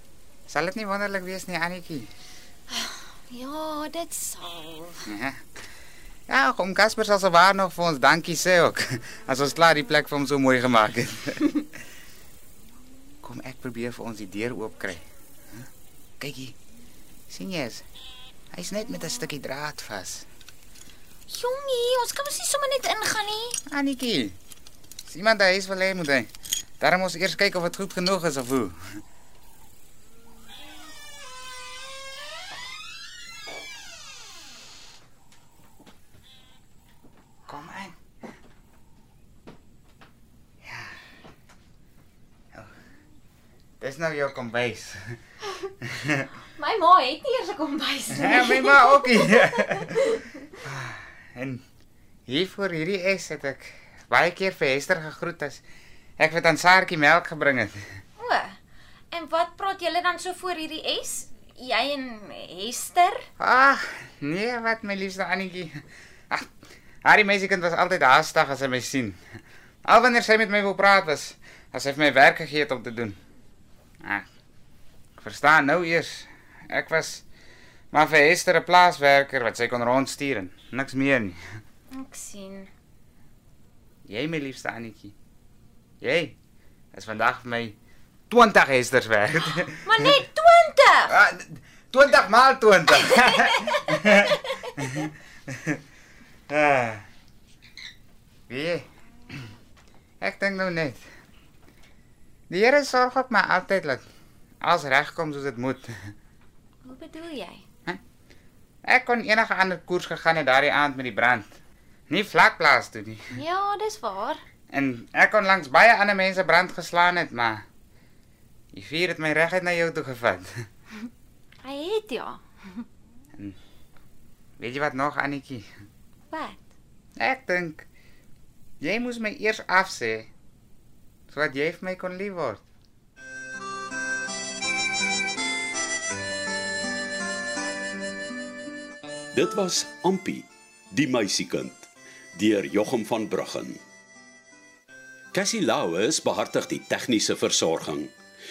Sal dit nie wonderlik wees nie, Annetjie? Ja, dit sal. Ja. Ja, kom Casper sal sewaar nog vir ons dankie sê ook. As ons klaar die plek vir hom so mooi gemaak het. kom ek probeer vir ons die deur oop kry. Huh? Kykie. sien jy? Hy's net met 'n stukkie draad vas. Jongie, ons kan mos nie sommer net ingaan nie. Anetjie. As iemand daar is hê moet hy. Daarom moet ons eers kyk of dit goed genoeg is of hoe. Dis nou jou kombuis. My ma het nie eers 'n kombuis nie. Ja, my ma ook nie. en hier voor hierdie es het ek baie keer vir Hester gegroet as ek vir aan Saartjie melk gebring het. O. En wat praat julle dan so voor hierdie S? Jy en Hester? Ag, nee, wat my liefste Annetjie. Ag, Harry meisiekind was altyd haastig as hy my sien. Al wanneer sy met my wil praat was, as hy vir my werk gegee het om te doen. Ag. Ek verstaan nou eers. Ek was maar vir Hester 'n plaaswerker wat sy kon rondstuur en niks meer nie. Ek sien. Jy my liefste Annetjie. Jy is vandag my 20 Hesters werd. Maar net 20. Ah, 20 maal 20. ah. Wie? Ek dink nou net. Die Here sorg op my altyd dat alles regkom soos dit moet. Hoe bedoel jy? Ek kon enige ander koers gegaan het daardie aand met die brand. Nie vlak plaas toe nie. Ja, dis waar. En ek kon langs baie ander mense brand geslaan het, maar die vuur het my reguit na jou toe gevat. Hy het ja. Weet jy wat nog, Annetjie? Wat? Ek dink jy moes my eers afsê sodat jy vir my kon lief word. Dit was Ampi, die meisiekind, deur Jochum van Bruggen. Cassie Lauers behartig die tegniese versorging.